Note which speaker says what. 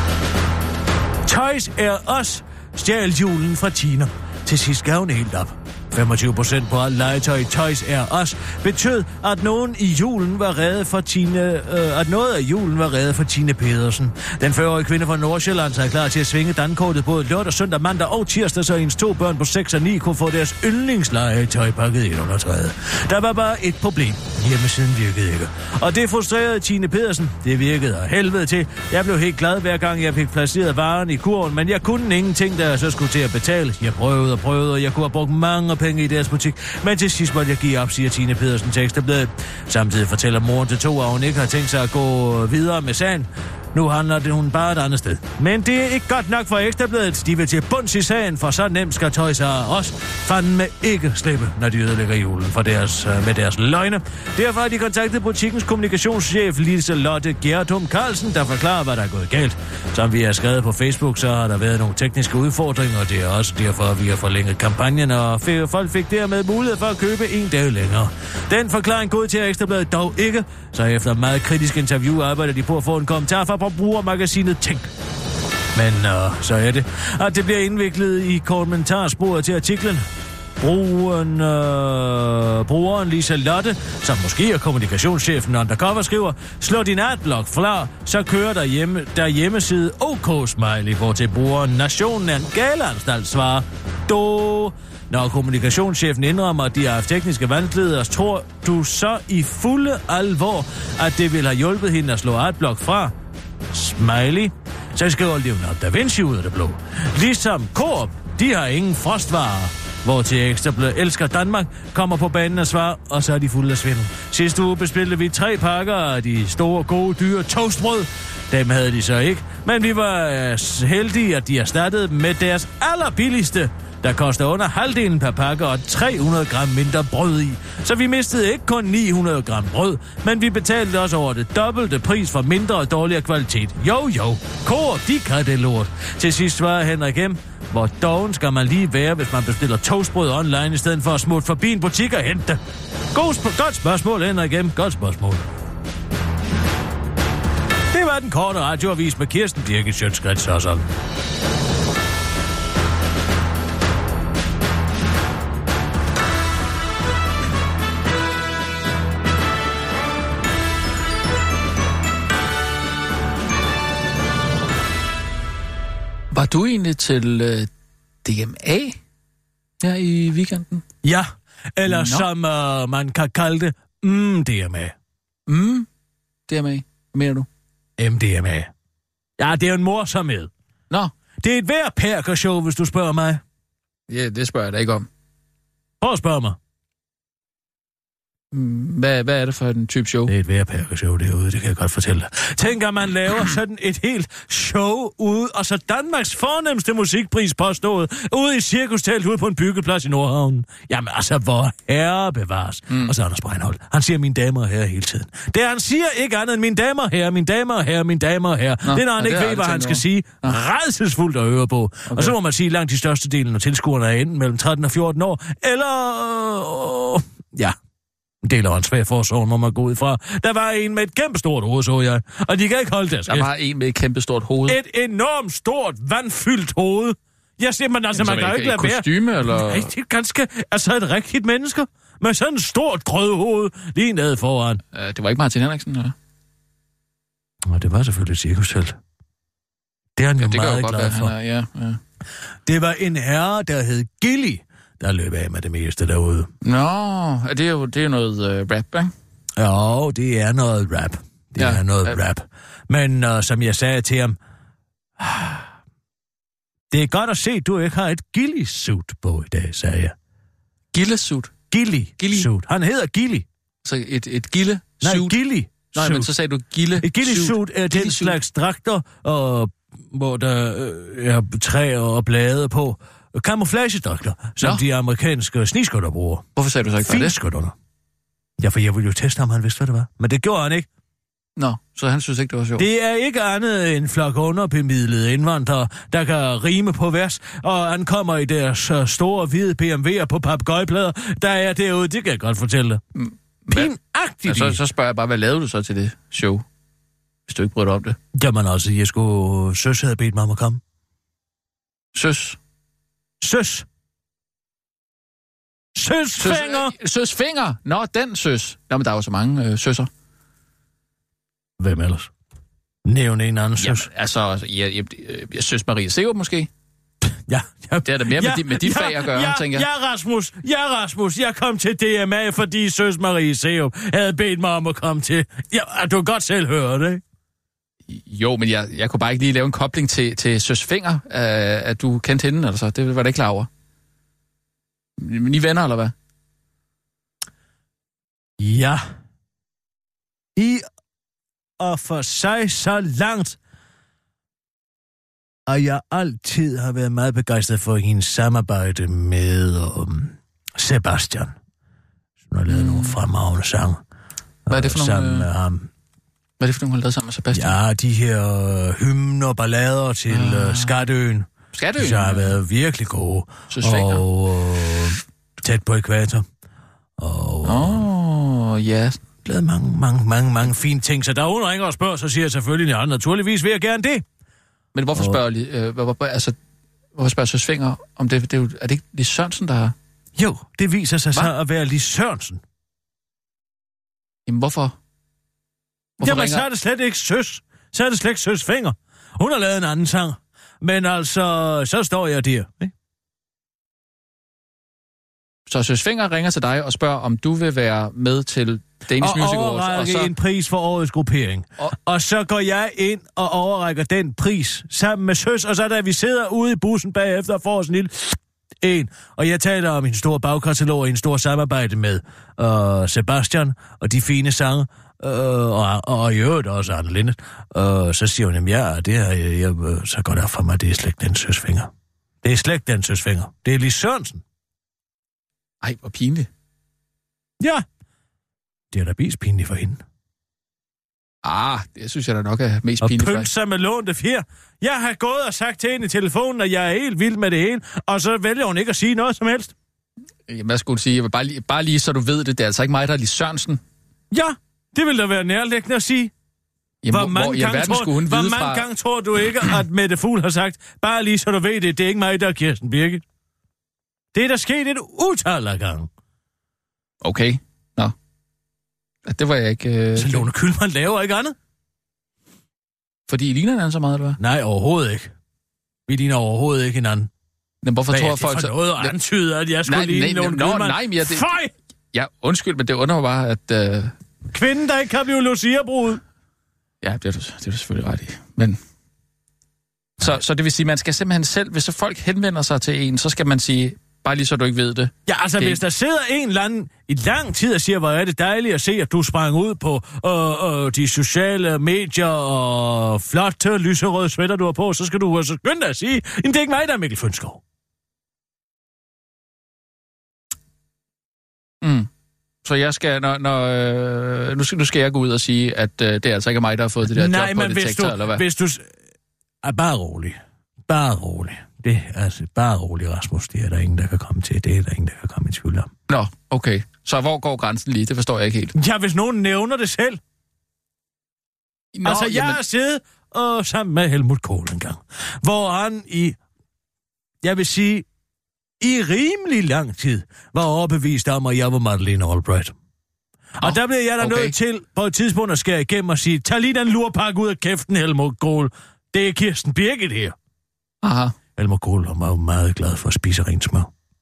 Speaker 1: Toys er os, stjal julen fra Tina. Til sidst gav hun helt op. 25 procent på alt legetøj i Toys R Us betød, at nogen i julen var reddet for Tine, øh, at noget af julen var reddet for Tine Pedersen. Den 40-årige kvinde fra Nordsjælland er klar til at svinge dankortet både lørdag, søndag, mandag og tirsdag, så hendes to børn på 6 og 9 kunne få deres yndlingslegetøj pakket ind under træet. Der var bare et problem. Hjemmesiden virkede ikke. Og det frustrerede Tine Pedersen. Det virkede af helvede til. Jeg blev helt glad hver gang, jeg fik placeret varen i kurven, men jeg kunne ingenting, der jeg så skulle til at betale. Jeg prøvede og prøvede, og jeg kunne have brugt mange penge i deres butik. Men til sidst måtte jeg give op, siger Tine Pedersen til Ekstrabladet. Samtidig fortæller moren til to, at hun ikke har tænkt sig at gå videre med sagen. Nu handler det hun bare et andet sted. Men det er ikke godt nok for Ekstrabladet. De vil til bunds i sagen, for så nemt skal Toys os. Fanden med ikke slippe, når de ødelægger julen for deres, øh, med deres løgne. Derfor har de kontaktet butikkens kommunikationschef Lise Lotte Gerdum Carlsen, der forklarer, hvad der er gået galt. Som vi har skrevet på Facebook, så har der været nogle tekniske udfordringer, og det er også derfor, at vi har forlænget kampagnen, og folk fik dermed mulighed for at købe en dag længere. Den forklaring til Ekstrabladet dog ikke, så efter meget kritisk interview arbejder de på at få en kommentar fra forbrugermagasinet Tænk. Men uh, så er det, at det bliver indviklet i kommentarsporet til artiklen. Brugeren, øh, brugeren Lisa Lotte, som måske er kommunikationschefen undercover, skriver, slå din adblock fra, så kører der, hjemme, der hjemmeside OK Smiley, hvor til brugeren Nationen er en galeanstalt svarer, do. Når kommunikationschefen indrømmer, at de har haft tekniske vanskeligheder, tror du så i fulde alvor, at det vil have hjulpet hende at slå adblock fra? Smiley. Så skriver Leonardo da Vinci ud af det blå. Ligesom Coop, de har ingen frostvarer. Hvor til Ekstrabladet elsker Danmark, kommer på banen og svarer, og så er de fulde af svindel. Sidste uge bestilte vi tre pakker af de store, gode, dyre toastbrød. Dem havde de så ikke, men vi var øh, heldige, at de erstattede dem med deres allerbilligste, der koster under halvdelen per pakke og 300 gram mindre brød i. Så vi mistede ikke kun 900 gram brød, men vi betalte også over det dobbelte pris for mindre og dårligere kvalitet. Jo, jo, Kor, de kan det lort. Til sidst svarer Henrik M., hvor doven skal man lige være, hvis man bestiller toastbrød online, i stedet for at smutte forbi en butik og hente det. God sp- godt spørgsmål, Henrik M. Godt spørgsmål. Det var den korte radioavis med Kirsten Birke Sjøtskrets og sådan.
Speaker 2: Var du egentlig til øh, DMA her i weekenden?
Speaker 1: Ja, eller
Speaker 2: Nå.
Speaker 1: som uh, man kan kalde det, MDMA.
Speaker 2: Mm, DMA. Hvad mener du?
Speaker 1: MDMA. Ja, det er en morsomhed.
Speaker 2: Nå,
Speaker 1: Det er et værd perkershow, hvis du spørger mig.
Speaker 2: ja, det spørger jeg da ikke om.
Speaker 1: Prøv at spørge mig.
Speaker 2: Hvad, hvad er det for en type show?
Speaker 1: Det er et værperkershow derude, det kan jeg godt fortælle dig. Tænk, at man laver sådan et helt show ude, og så Danmarks fornemmeste musikpris påstået, ude i cirkustelt ude på en byggeplads i Nordhavnen. Jamen altså, hvor herre bevares. Mm. Og så Anders Breinholt. Han siger mine damer og herrer hele tiden. Det han siger ikke andet end mine damer og herrer, mine damer og herrer, mine damer og herrer.
Speaker 2: Nå,
Speaker 1: det er, når han ikke ved, hvad han skal sige. Redselsfuldt at høre på. Okay. Og så må man sige, langt de største delen af tilskuerne er enten mellem 13 og 14 år, eller... Øh, ja, del af en svær forsorg, må man gå ud fra. Der var en med et kæmpe stort hoved, så jeg. Og de kan ikke holde deres
Speaker 2: Der var en med et kæmpe stort hoved.
Speaker 1: Et enormt stort, vandfyldt hoved. Jeg siger, men altså,
Speaker 2: Jamen,
Speaker 1: man kan jo ikke lade være.
Speaker 2: kostume, eller?
Speaker 1: Nej, det er ganske... Altså, et rigtigt menneske. Med sådan et stort grødhoved lige nede foran.
Speaker 2: Uh, det var ikke Martin Henriksen, eller?
Speaker 1: Og det var selvfølgelig cirkushelt. Det er han jo
Speaker 2: Ja, det
Speaker 1: meget glad for.
Speaker 2: er, ja, ja.
Speaker 1: Det var en herre, der hed Gilly, der løb af med det meste derude.
Speaker 2: Nå, det er jo det er noget uh, rap, ikke?
Speaker 1: Jo, det er noget rap. Det
Speaker 2: Ja,
Speaker 1: er noget
Speaker 2: ja.
Speaker 1: rap. Men uh, som jeg sagde til ham, det er godt at se, at du ikke har et Gilly-suit på i dag, sagde jeg.
Speaker 2: Gillesuit.
Speaker 1: Gilly-suit. Han hedder Gilly.
Speaker 2: Så et, et gille
Speaker 1: Nej,
Speaker 2: suit.
Speaker 1: Gilly.
Speaker 2: Nej, men så sagde du gille
Speaker 1: Et gillisuit er den
Speaker 2: Gillisuit.
Speaker 1: slags dragter, og, hvor der øh, er træer og blade på. Camouflagedragter, som
Speaker 2: Nå.
Speaker 1: de amerikanske sniskytter bruger.
Speaker 2: Hvorfor sagde du så ikke det?
Speaker 1: Finskytterne. Ja, for jeg ville jo teste, om han vidste, hvad det var. Men det gjorde han ikke.
Speaker 2: Nå, så han synes ikke, det var sjovt.
Speaker 1: Det er ikke andet end flok underbemidlede indvandrere, der kan rime på vers, og han kommer i deres øh, store hvide BMW'er på papegøjeplader, der er derude, det kan jeg godt fortælle dig. Pinagtigt.
Speaker 2: Ja, så, så spørger jeg bare, hvad lavede du så til det show? Hvis du ikke brød om det.
Speaker 1: Jamen altså, jeg skulle... Søs havde bedt mig om at komme.
Speaker 2: Søs.
Speaker 1: Søs. Søsfinger!
Speaker 2: Søs, søs finger! Nå, den søs. Nå, men der er jo så mange øh, søsser.
Speaker 1: Hvem ellers? Nævn en anden søs.
Speaker 2: Jamen, altså, jeg, jeg, jeg, synes Marie Seup måske.
Speaker 1: Ja, ja.
Speaker 2: Det er da mere med, de, med dit fag at gøre,
Speaker 1: ja,
Speaker 2: tænker jeg.
Speaker 1: Ja, Rasmus, ja, Rasmus, jeg kom til DMA, fordi Søs Marie Seup havde bedt mig om at komme til. Ja, du kan godt selv høre det, ikke?
Speaker 2: Jo, men jeg, jeg kunne bare ikke lige lave en kobling til, til Søs Finger, øh, at du kendte hende, altså. Det var da ikke klar over. Men I venner, eller hvad?
Speaker 1: Ja. I og for sig så langt, og jeg altid har været meget begejstret for hendes samarbejde med um, Sebastian, som har lavet mm. nogle fremragende sange.
Speaker 2: Hvad er det for nogle,
Speaker 1: Sammen
Speaker 2: øh,
Speaker 1: med ham.
Speaker 2: Hvad er det for nogle, hun lavet sammen med Sebastian?
Speaker 1: Ja, de her øh, hymner, ballader til øh, Skatøen.
Speaker 2: Skatøen?
Speaker 1: Så har været virkelig gode.
Speaker 2: Finger.
Speaker 1: Og øh, tæt på ekvator. Og
Speaker 2: Åh, oh, ja.
Speaker 1: lavet mange, mange, mange, mange fine ting. Så der hun ringer og spørger, så siger jeg selvfølgelig, ja, naturligvis vil jeg gerne det.
Speaker 2: Men hvorfor spørger, li- øh, hvor, hvor, altså, hvorfor spørger Søs Finger om det? det er, jo, er det ikke Lis Sørensen, der har...
Speaker 1: Jo, det viser sig
Speaker 2: Hva?
Speaker 1: så at være Lis Sørensen.
Speaker 2: Jamen, hvorfor? Hvorfor
Speaker 1: Jamen,
Speaker 2: ringer...
Speaker 1: så er det slet ikke søs. Så er det slet ikke søs Finger. Hun har lavet en anden sang. Men altså, så står jeg der. Ikke?
Speaker 2: Så Søs Finger ringer til dig og spørger, om du vil være med til Danish
Speaker 1: og
Speaker 2: Music Awards.
Speaker 1: overrække
Speaker 2: så...
Speaker 1: en pris for årets gruppering.
Speaker 2: Og-
Speaker 1: Og... og så går jeg ind og overrækker den pris sammen med søs, og så da vi sidder ude i bussen bagefter og får sådan en lille en, og jeg taler om en stor bagkatalog og en stor samarbejde med øh, Sebastian og de fine sange, øh, og, og i øvrigt også Arne Lindet. Øh, så siger hun, jamen ja, det er, jeg, jeg, øh, så går det op for mig, det er slet ikke den søsfinger. Det er slet ikke den søsfinger. Det er Lis Sørensen.
Speaker 2: Ej, hvor pinligt.
Speaker 1: Ja, det er da mest pinligt for hende.
Speaker 2: Ah, det synes jeg da nok er mest
Speaker 1: Og
Speaker 2: pinligt.
Speaker 1: pynt
Speaker 2: faktisk.
Speaker 1: sig med lånte fjer. Jeg har gået og sagt til hende i telefonen, at jeg er helt vild med det hele, og så vælger hun ikke at sige noget som helst.
Speaker 2: Jamen, hvad skulle du sige? Bare, lige, bare lige, så du ved det. Det er altså ikke mig, der er Lis Sørensen.
Speaker 1: Ja, det vil da være nærliggende at sige.
Speaker 2: Jamen,
Speaker 1: hvor mange,
Speaker 2: hvor
Speaker 1: gange, tror, hvor mange
Speaker 2: fra...
Speaker 1: gange tror du ikke, at Mette Fugl har sagt, bare lige så du ved det, det er ikke mig, der er Kirsten Birgit. Det er der sket et utal af gange.
Speaker 2: Okay, nå. Ja, Det var jeg ikke... Øh...
Speaker 1: Så Lone Kylman laver ikke andet?
Speaker 2: Fordi I ligner hinanden så meget, eller hvad?
Speaker 1: Nej, overhovedet ikke. Vi ligner overhovedet ikke hinanden.
Speaker 2: Men hvorfor
Speaker 1: Hvad
Speaker 2: tror
Speaker 1: er
Speaker 2: jeg,
Speaker 1: det
Speaker 2: folk...
Speaker 1: for
Speaker 2: så-
Speaker 1: noget at antyde, at jeg skulle
Speaker 2: Nej,
Speaker 1: ligne
Speaker 2: nej,
Speaker 1: Lone
Speaker 2: nå,
Speaker 1: Kylman?
Speaker 2: nej, men jeg- det-
Speaker 1: Føj!
Speaker 2: Ja, undskyld, men det undrer mig bare, at... Øh...
Speaker 1: Kvinden, der ikke kan blive Lucia-brud.
Speaker 2: Ja, det er, du, det er du selvfølgelig ret i. Men... Så, så det vil sige, man skal simpelthen selv, hvis så folk henvender sig til en, så skal man sige, bare lige så du ikke ved det.
Speaker 1: Ja, altså
Speaker 2: Det-
Speaker 1: hvis der sidder en eller anden i lang tid og siger, hvor er det dejligt at se, at du sprang ud på øh, øh, de sociale medier og flotte lyserøde sweater, du har på, så skal du altså skynde dig at sige, "Jamen, det er ikke mig, der er Mikkel Fønskov.
Speaker 2: Så jeg skal, når, når, øh, nu, skal, nu skal jeg gå ud og sige, at øh, det er altså ikke mig, der har fået det der
Speaker 1: Nej,
Speaker 2: job på detektor, eller hvad?
Speaker 1: hvis du... Er bare rolig. Bare rolig. Det er altså bare rolig, Rasmus. Det er der ingen, der kan komme til. Det er der ingen, der kan komme i tvivl om.
Speaker 2: Nå, okay. Så hvor går grænsen lige? Det forstår jeg ikke helt.
Speaker 1: Ja, hvis nogen nævner det selv.
Speaker 2: Nå,
Speaker 1: altså, jeg
Speaker 2: jamen-
Speaker 1: har siddet og sammen med Helmut Kohl en gang, hvor han i, jeg vil sige, i rimelig lang tid var overbevist om, at jeg var Madeleine Albright. Og der blev jeg da
Speaker 2: okay.
Speaker 1: nødt til på et tidspunkt at skære igennem og sige, tag lige den lurpakke ud af kæften, Helmut Kohl. Det er Kirsten Birgit her.
Speaker 2: Aha.
Speaker 1: Helmut Kohl var jo meget glad for at spise rent smør.